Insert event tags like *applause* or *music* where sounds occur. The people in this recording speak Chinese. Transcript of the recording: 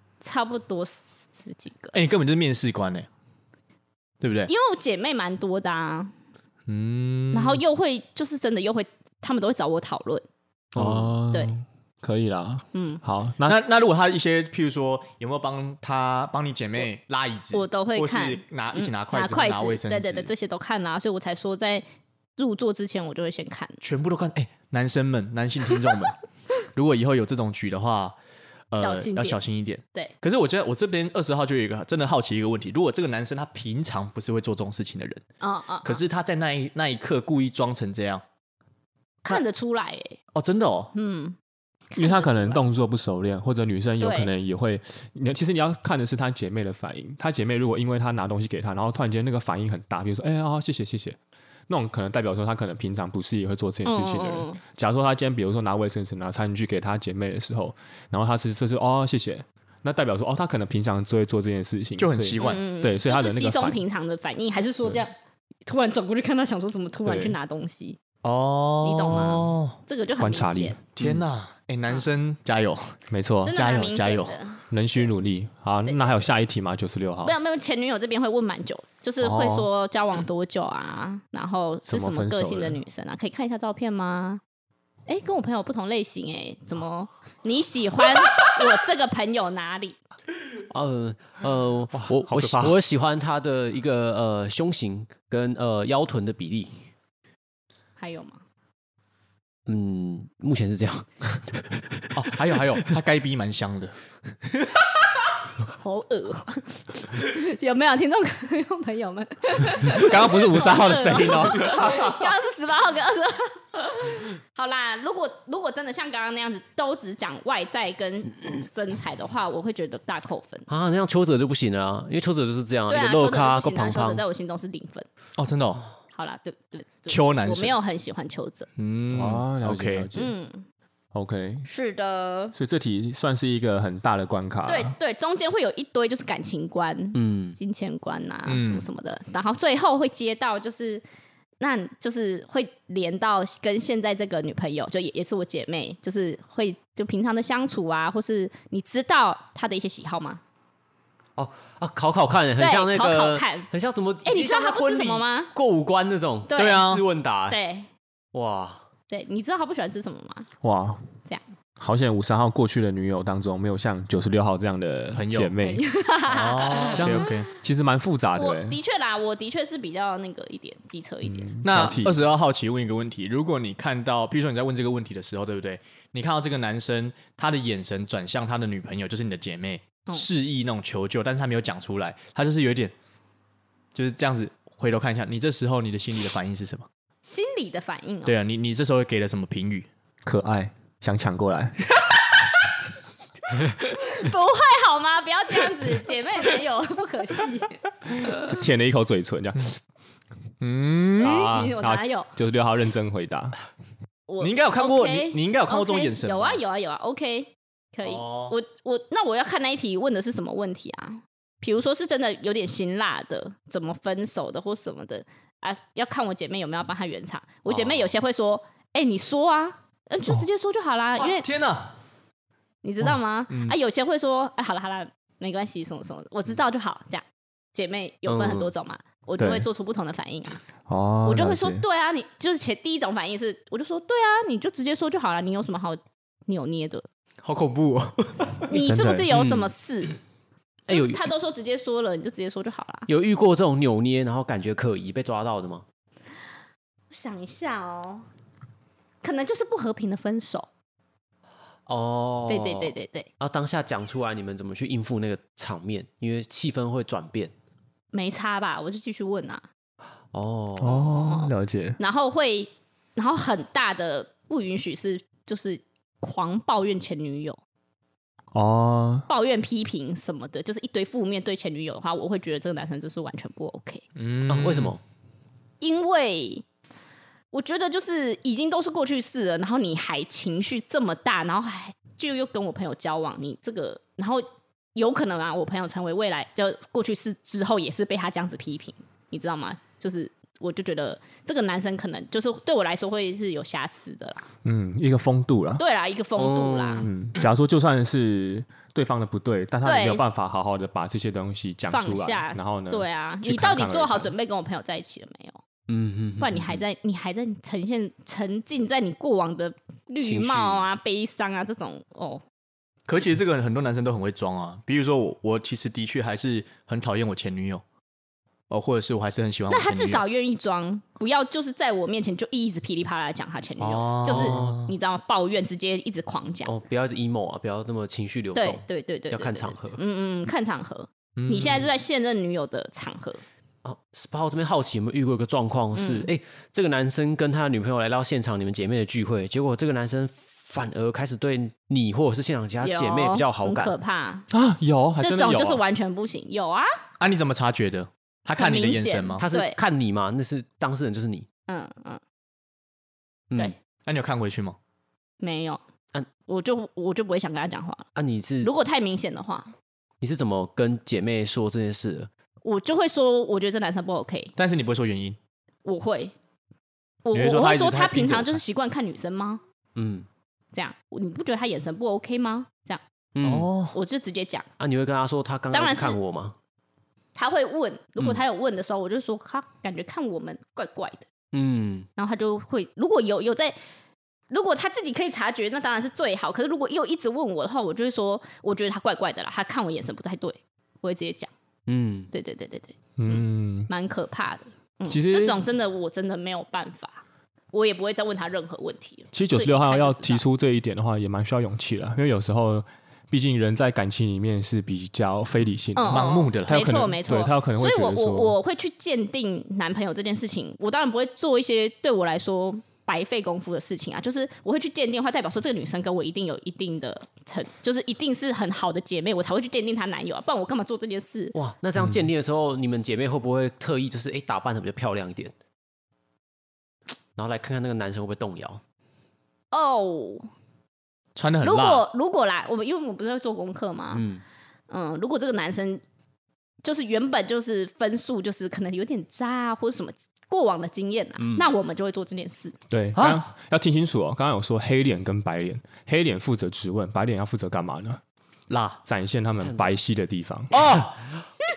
差不多十几个，哎、你根本就是面试官哎、对不对？因为我姐妹蛮多的啊，嗯，然后又会就是真的又会，他们都会找我讨论，哦，对，可以啦，嗯，好，那那那如果他一些，譬如说有没有帮他帮你姐妹拉椅子，我都会或看是拿一起嗯拿筷嗯拿子、筷卫生子，纸，对对对，这些都看啊啦、所以我才说在入座之前我就会先看。全部都看。哎、男生们、男性听众 *laughs* 们，如果以后有这种局的话，呃，小心一点要小心一点。对，可是我觉得我这边二十号就有一个真的好奇一个问题：如果这个男生他平常不是会做这种事情的人，啊啊，可是他在那一那一刻故意装成这样，看得出来、欸，哦，真的哦，嗯，因为她可能动作不熟练，或者女生有对可能也会，你其实你要看的是她姐妹的反应。她姐妹如果因为她拿东西给她，然后突然间那个反应很大，比如说哎啊、哦谢谢谢谢，那种可能代表说她可能平常不是也会做这件事情的人。嗯嗯嗯假如说她今天比如说拿卫生纸、拿餐具给她姐妹的时候，然后她是这是哦谢谢，那代表说哦她可能平常就会做这件事情，就很所以奇怪。嗯对所以他的就是那个稀松反平常的反应，还是说这样突然转过去看他，想说怎么突然对去拿东西，哦，你懂吗？嗯这个就很观明察力哦显，天哪、哎、男生加油！ *laughs* 没错真，的加蛮油明加显油的。仍需努力。好，那还有下一题吗？九十六号没。有没有，前女友这边会问蛮久的，就是会哦说交往多久啊，然后是什么个性的女生啊，可以看一下照片吗？哎、跟我朋友不同类型哎、怎么你喜欢我这个朋友哪里？呃呃，我好我可喜怕我喜欢他的一个呃胸型跟呃腰臀的比例，还有吗？嗯，目前是这样。哦，还有还有，他该逼蛮香的，好恶哦、 *laughs* 有没有听众朋友朋 *laughs* 友们？刚刚不是五十三号的声音哦， *laughs* 刚刚是十八号跟二十二。 *laughs* 好啦，如果如果真的像刚刚那样子，都只讲外在跟身材的话，我会觉得大扣分。啊，那样邱泽就不行了、啊，因为邱泽就是这样，对一啊，个肉咖，邱泽不够行啊胖邱泽胖。在我心中是零分。哦，真的哦，好啦，对对对，邱男我神没有很喜欢邱泽。嗯哦，了解了，OK，解嗯， ，OK，是的，所以这题算是一个很大的关卡，啊对，对，中间会有一堆就是感情观、啊嗯，金钱观呐、嗯什么什么的，然后最后会接到就是。那就是会连到跟现在这个女朋友，就也也是我姐妹，就是会就平常的相处啊，或是你知道她的一些喜好吗？哦啊，考考看，很对像那考个，考看很像怎么？哎你知道他像不吃婚礼什么吗？过五关那种，对对啊自问答，对哇，对，你知道她不喜欢吃什么吗？哇，这样好险五十三号过去的女友当中没有像九十六号这样的朋友姐妹，哦，OK OK，其实蛮复杂啊的我欸，的确啦，我的确是比较那个一点机车一点。嗯那挑剔二十二号，请问一个问题：如果你看到，比如说你在问这个问题的时候，对不对？你看到这个男生，他的眼神转向他的女朋友，就是你的姐妹，嗯示意那种求救，但是他没有讲出来，他就是有一点就是这样子回头看一下。你这时候你的心里的反应是什么？心理的反应哦、对啊，你你这时候给了什么评语？可爱，想抢过 *laughs* 来，不会好吗？不要这样子， *laughs* 姐妹朋友不可 *laughs* 惜。舔了一口嘴唇，这样，*laughs* 啊其实我哪有？九十六号认真回答，我你应该有看过 OK，你你应该有看过这种 OK，眼神吧有啊有啊有啊，OK，可以。哦我我那我要看那一题问的是什么问题啊？比如说是真的有点辛辣的，怎么分手的或什么的啊？要看我姐妹有没有帮她圆场。我姐妹有些会说：“哎、你说啊，嗯，就直接说就好啦。因为哇天嗯哪，你知道吗？啊，有些会说，哎，好了好了，没关系，什么什么的，我知道就好，这样。姐妹有分很嗯多种嘛，我就对会做出不同的反应啊，哦，我就会说，了解对啊，你就是前第一种反应是，我就说，对啊，你就直接说就好了，你有什么好扭捏的？好恐怖哦！你是不是有什么事？哎有他都说直接说了，你就直接说就好了。有遇过这种扭捏，然后感觉可疑被抓到的吗？我想一下哦，可能就是不和平的分手。哦，对对对，对对，然后当下讲出来，你们怎么去应付那个场面？因为气氛会转变。没差吧？我就继续问啊。哦，哦，啊了解，然后会，然后很大的不允许是就是狂抱怨前女友、哦，抱怨批评什么的，就是一堆负面对前女友的话，我会觉得这个男生就是完全不 OK，嗯啊为什？么？因为我觉得就是已经都是过去式了，然后你还情绪这么大，然后还就又啊跟我朋友交往，你这个然后有可能啊，我朋友成为未来就过去式之后也是被他这样子批评，你知道吗？就是我就觉得这个男生可能就是对我来说会是有瑕疵的啦。嗯，一个风度啦。对啦，啊一个风度啦，嗯，假如说就算是对方的不对，但他也对没有办法好好的把这些东西讲放出来下，。然后呢，对啊，去你侃到侃而底做好谈准备跟我朋友在一起了啊没有？嗯不然你还在，你还在呈现沉浸在你过往的绿情绪帽啊、悲伤啊这种哦，可其实这个很多男生都很会装啊，比如说我，我其实的确还是很讨厌我前女友，哦，或者是我还是很喜欢我那前女友。他至少愿意装，不要就是在我面前就一直噼里啪啦地讲他前女友，就是你知道吗抱怨，直接一直狂讲。哦，不要一直 emo 啊，不要这么情绪流动，对对对对，对要看对场合。嗯嗯，嗯看场合。你现在是在现任女友的场合，哦，SPA 这边好奇有没有遇过一个状况是，嗯哎、这个男生跟他的女朋友来到现场你们姐妹的聚会，结果这个男生反而开始对你或者是现场其他有姐妹比较好很感可，怕。啊，有，还这真的种有就是啊完全不行，有啊，啊，你怎么察觉的？他看你的眼神吗很明显？他是对看你嘛，那是当事人就是你，嗯嗯，嗯、对，那、你有看回去吗？没有，嗯我就我就不会想跟他讲话了。啊，你是如果太明显的话，你是怎么跟姐妹说这件事的？我就会说，我觉得这男生不 OK，但是你不会说原因，我会，我你会我说我他会一直说他他盯着平常我就看是习惯看女生吗？嗯这样，你不觉得他眼神不 OK 吗？这样，嗯，哦哦，我就直接讲，啊，你会跟他说他刚当刚然是看是我吗？他会问，如嗯果他有问的时候，我就说他感觉看我们怪怪的，嗯，然后他就会如果有有在，如果他自己可以察觉，那当然是最好。可是如果又一直问我的话，我就会说我觉得他怪怪的啦，他看我眼神不太对，我会直接讲。嗯，对对对对对，嗯，蛮可怕的。嗯，其实这种真的我真的没有办法，我也不会再问他任何问题了。其实九十这六一号看要就知道提出这一点的话，也蛮需要勇气的，因为有时候毕竟人在感情里面是比较非理性的，嗯盲目的啦他有没可能错，没错，对他有可能会所以我觉得说我我会去鉴定男朋友这件事情，我当然不会做一些对我来说白费功夫的事情啊。就是我会去鉴定的话，代表说这个女生跟我一定有一定的很，就是一定是很好的姐妹，我才会去鉴定她男友啊，不然我干嘛做这件事？哇，那这样鉴定的时候，你们姐妹会不会特意就是哎、打扮的比较漂亮一点，然后来看看那个男生会不会动摇？哦，穿的很如辣，果如果啦，我们因为我们不是会做功课吗？嗯，嗯，如果这个男生就是原本就是分数就是可能有点渣啊，或者什么过往的经验啊，嗯那我们就会做这件事。对啊刚刚要听清楚哦。刚刚有说黑脸跟白脸，黑脸负责质问，白脸要负责干嘛呢？辣展现他们白皙的地方， *laughs* 哦，